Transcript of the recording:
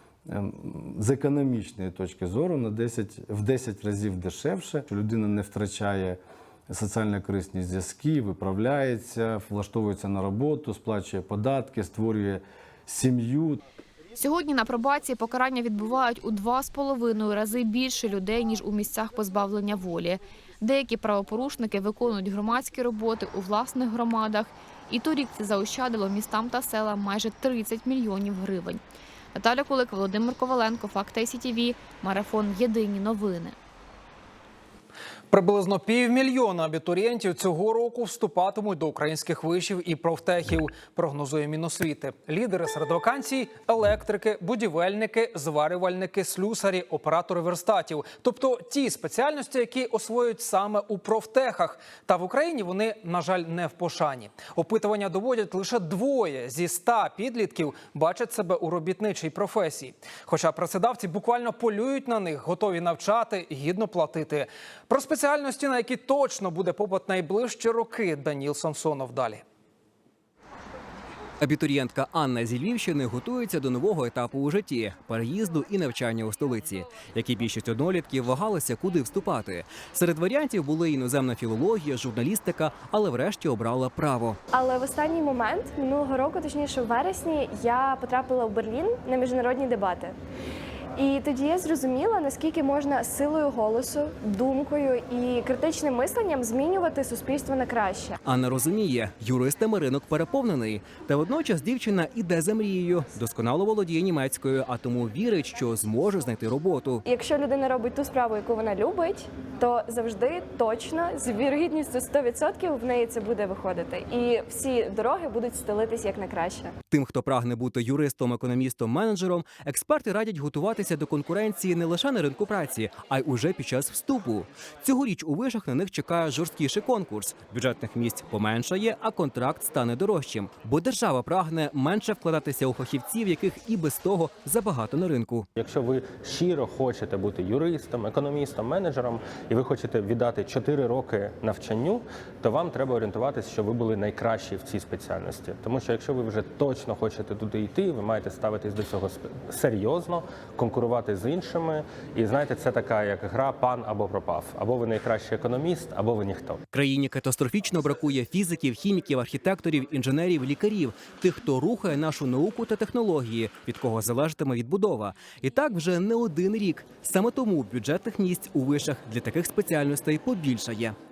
ем, з економічної точки зору на 10, в 10 разів дешевше. Людина не втрачає соціально корисні зв'язки, виправляється, влаштовується на роботу, сплачує податки, створює сім'ю. Сьогодні на пробації покарання відбувають у два з половиною рази більше людей ніж у місцях позбавлення волі. Деякі правопорушники виконують громадські роботи у власних громадах, і торік це заощадило містам та селам майже 30 мільйонів гривень. Наталя Кулик, Володимир Коваленко, Факт ICTV, Марафон Єдині новини. Приблизно півмільйона абітурієнтів цього року вступатимуть до українських вишів і профтехів. Прогнозує Міносвіти. Лідери серед вакансій – електрики, будівельники, зварювальники, слюсарі, оператори верстатів. Тобто ті спеціальності, які освоюють саме у профтехах. Та в Україні вони, на жаль, не в пошані. Опитування доводять лише двоє зі ста підлітків бачать себе у робітничій професії. Хоча працедавці буквально полюють на них, готові навчати, гідно платити. Про спеціальності, на які точно буде попит найближчі роки, Даніл Самсонов далі. Абітурієнтка Анна зі Львівщини готується до нового етапу у житті переїзду і навчання у столиці. Як і більшість однолітків вагалися, куди вступати. Серед варіантів були іноземна філологія, журналістика, але врешті обрала право. Але в останній момент минулого року, точніше в вересні, я потрапила в Берлін на міжнародні дебати. І тоді я зрозуміла, наскільки можна силою голосу, думкою і критичним мисленням змінювати суспільство на краще. Анна розуміє, юристами ринок переповнений. Та водночас дівчина іде за мрією, досконало володіє німецькою, а тому вірить, що зможе знайти роботу. Якщо людина робить ту справу, яку вона любить, то завжди точно з вірогідністю 100% в неї це буде виходити. І всі дороги будуть стелитись як на краще. Тим, хто прагне бути юристом, економістом, менеджером, експерти радять готуватися до конкуренції не лише на ринку праці, а й уже під час вступу. Цьогоріч у вишах на них чекає жорсткіший конкурс. Бюджетних місць поменшає, а контракт стане дорожчим. Бо держава прагне менше вкладатися у фахівців, яких і без того забагато на ринку. Якщо ви щиро хочете бути юристом, економістом, менеджером, і ви хочете віддати 4 роки навчанню, то вам треба орієнтуватися, що ви були найкращі в цій спеціальності. Тому що якщо ви вже точно хочете туди йти, ви маєте ставитись до цього серйозно, конкурувати з іншими. І знаєте, це така як гра пан або пропав. Або ви найкращий економіст, або ви ніхто. Країні катастрофічно бракує фізиків, хіміків, архітекторів, інженерів, лікарів, тих, хто рухає нашу науку та технології, від кого залежатиме відбудова. І так вже не один рік. Саме тому бюджетних місць у вишах для таких спеціальностей побільшає.